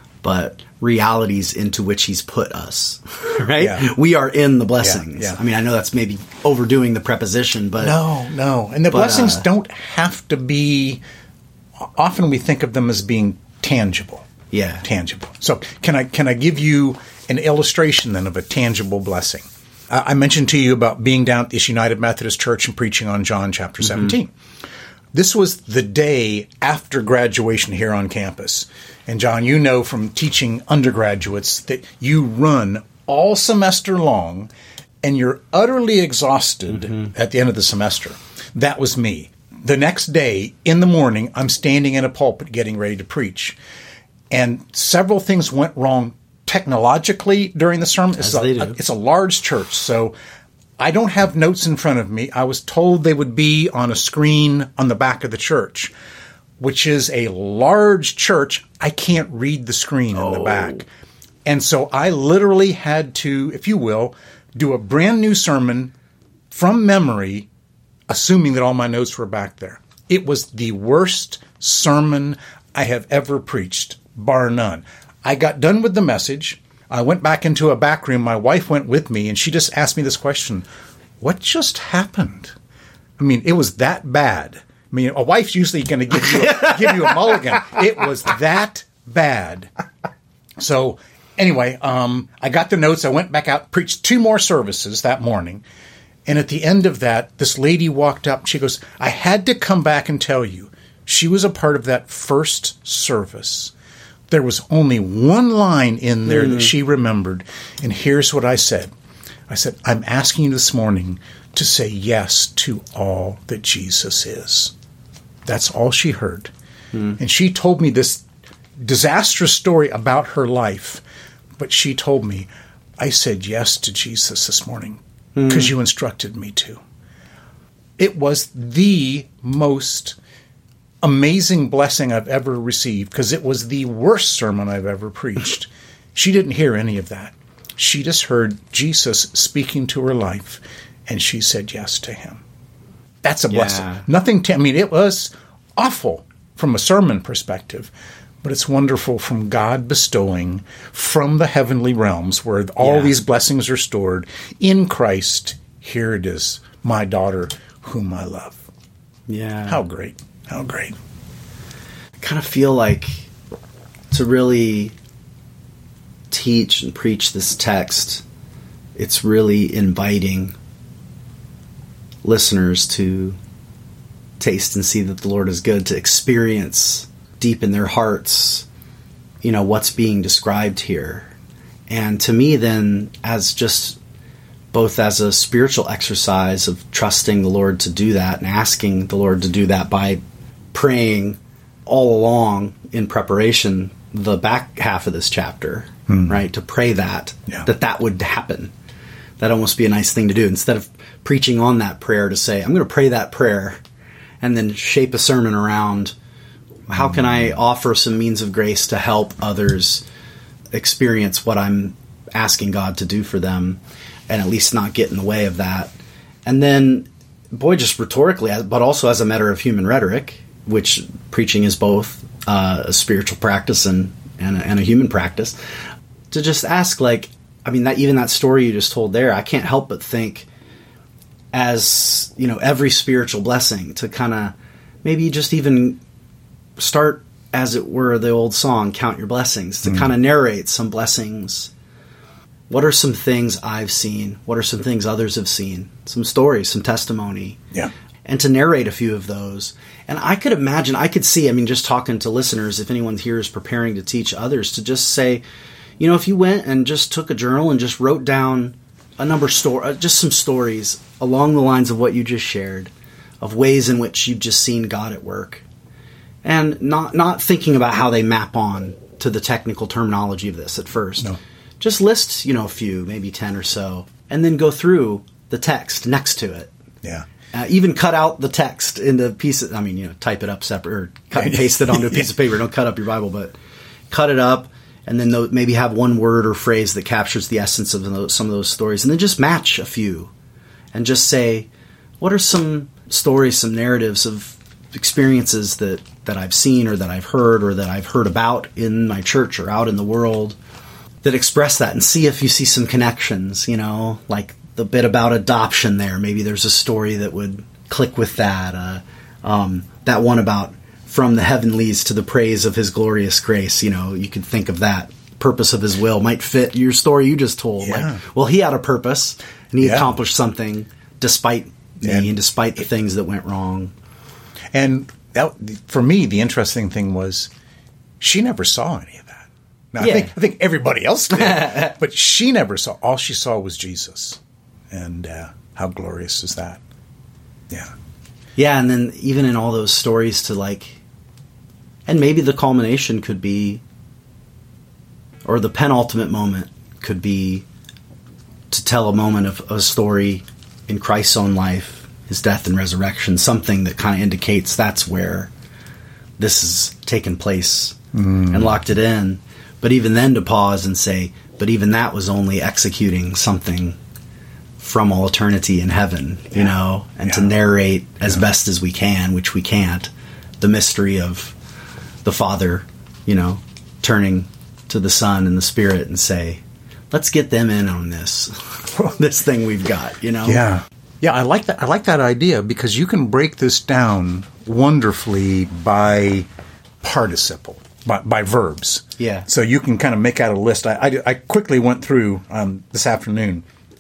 but realities into which He's put us. Right? Yeah. We are in the blessings. yeah. I mean, I know that's maybe overdoing the preposition, but No, no. And the But, blessings uh, don't have to be often we think of them as being tangible. Yeah, Tangible. So can I can I give you an illustration then of a tangible blessing? I I mentioned to you about being down at this United Methodist Church and preaching on John chapter mm-hmm. 17. This was the day after graduation here on campus. And John, you know from teaching undergraduates that you run all semester long and you're utterly exhausted mm-hmm. at the end of the semester. That was me. The next day in the morning, I'm standing in a pulpit getting ready to preach. And several things went wrong technologically during the sermon. It's As they a, do. it's a large church, so I don't have notes in front of me. I was told they would be on a screen on the back of the church, which is a large church. I can't read the screen in the oh. back. And so I literally had to, if you will, do a brand new sermon from memory, assuming that all my notes were back there. It was the worst sermon I have ever preached, bar none. I got done with the message. I went back into a back room. My wife went with me, and she just asked me this question What just happened? I mean, it was that bad. I mean, a wife's usually going to give you a, give you a mulligan. It was that bad. So anyway, um, I got the notes. I went back out, preached two more services that morning. And at the end of that, this lady walked up. She goes, I had to come back and tell you, she was a part of that first service. There was only one line in there that mm. she remembered. And here's what I said I said, I'm asking you this morning to say yes to all that Jesus is. That's all she heard. Mm. And she told me this disastrous story about her life. But she told me, I said yes to Jesus this morning mm. because you instructed me to. It was the most amazing blessing I've ever received because it was the worst sermon I've ever preached. she didn't hear any of that. She just heard Jesus speaking to her life and she said yes to him. That's a blessing. Yeah. Nothing, I mean, it was awful from a sermon perspective, but it's wonderful from God bestowing from the heavenly realms where all Yeah. these blessings are stored in Christ. Here it is, my daughter, whom I love. yeah. How great. Oh, How great. I kind of feel like to really teach and preach this text, it's really inviting listeners to taste and see that the Lord is good, to experience deep in their hearts, you know, what's being described here. And to me, then, as just both as a spiritual exercise of trusting the Lord to do that and asking the Lord to do that by praying all along in preparation the back half of this chapter, hmm. right? To pray that Yeah. that that would happen. That almost be a nice thing to do instead of preaching on that prayer to say, I'm going to pray that prayer and then shape a sermon around how can I hmm. offer some means of grace to help others experience what I'm asking God to do for them and at least not get in the way of that. And then, boy, just rhetorically, but also as a matter of human rhetoric, which preaching is both uh, a spiritual practice and, and, a, and a human practice, to just ask, like, I mean, that even that story you just told there, I can't help but think as, you know, every spiritual blessing to kind of maybe just even start as it were the old song count your blessings to kind of narrate some blessings. What are some things i've seen? What are some things others have seen? Some stories some testimony. Yeah. And to narrate a few of those and i could imagine i could see i mean just talking to listeners if anyone here is preparing to teach others to just say you know if you went and just took a journal and just wrote down a number of store uh, just some stories along the lines of what you just shared of ways in which you've just seen god at work and not not thinking about how they map on to the technical terminology of this at first. No. just list, you know, a few, maybe 10 or so, and then go through the text next to it. Yeah. Uh, even cut out the text in into pieces. I mean, you know, type it up separate or cut and paste it onto a piece of paper. Don't cut up your Bible, but cut it up and then th- maybe have one word or phrase that captures the essence of those, some of those stories, and then just match a few, and just say, what are some stories, some narratives of experiences that that I've seen or that I've heard or that I've heard about in my church or out in the world that express that, and see if you see some connections. You know, like the bit about adoption there. Maybe there's a story that would click with that. Uh, um, that one about from the heavenlies to the praise of his glorious grace. You know, you could think of that purpose of his will might fit your story you just told. Yeah. Like, well, he had a purpose and he Yeah. accomplished something despite me And- and despite the things that went wrong. And that, for me, the interesting thing was she never saw any of that. Now, Yeah. I think I think everybody else did, but she never saw. All she saw was Jesus, and uh, how glorious is that? Yeah, Yeah, and then even in all those stories to like, and maybe the culmination could be, or the penultimate moment could be to tell a moment of a story in Christ's own life, his death and resurrection, something that kind of indicates that's where this has taken place and locked it in. But even then to pause and say, but even that was only executing something from all eternity in heaven, you know, and to Yeah. narrate as best as we can, which we can't, the mystery of the Father, you know, turning to the Son and the Spirit and say, let's get them in on this, this thing we've got, you know? yeah, yeah. I like that. I like that idea because you can break this down wonderfully by participle, by, by verbs. Yeah. So you can kind of make out a list. I, I, I quickly went through um, this afternoon.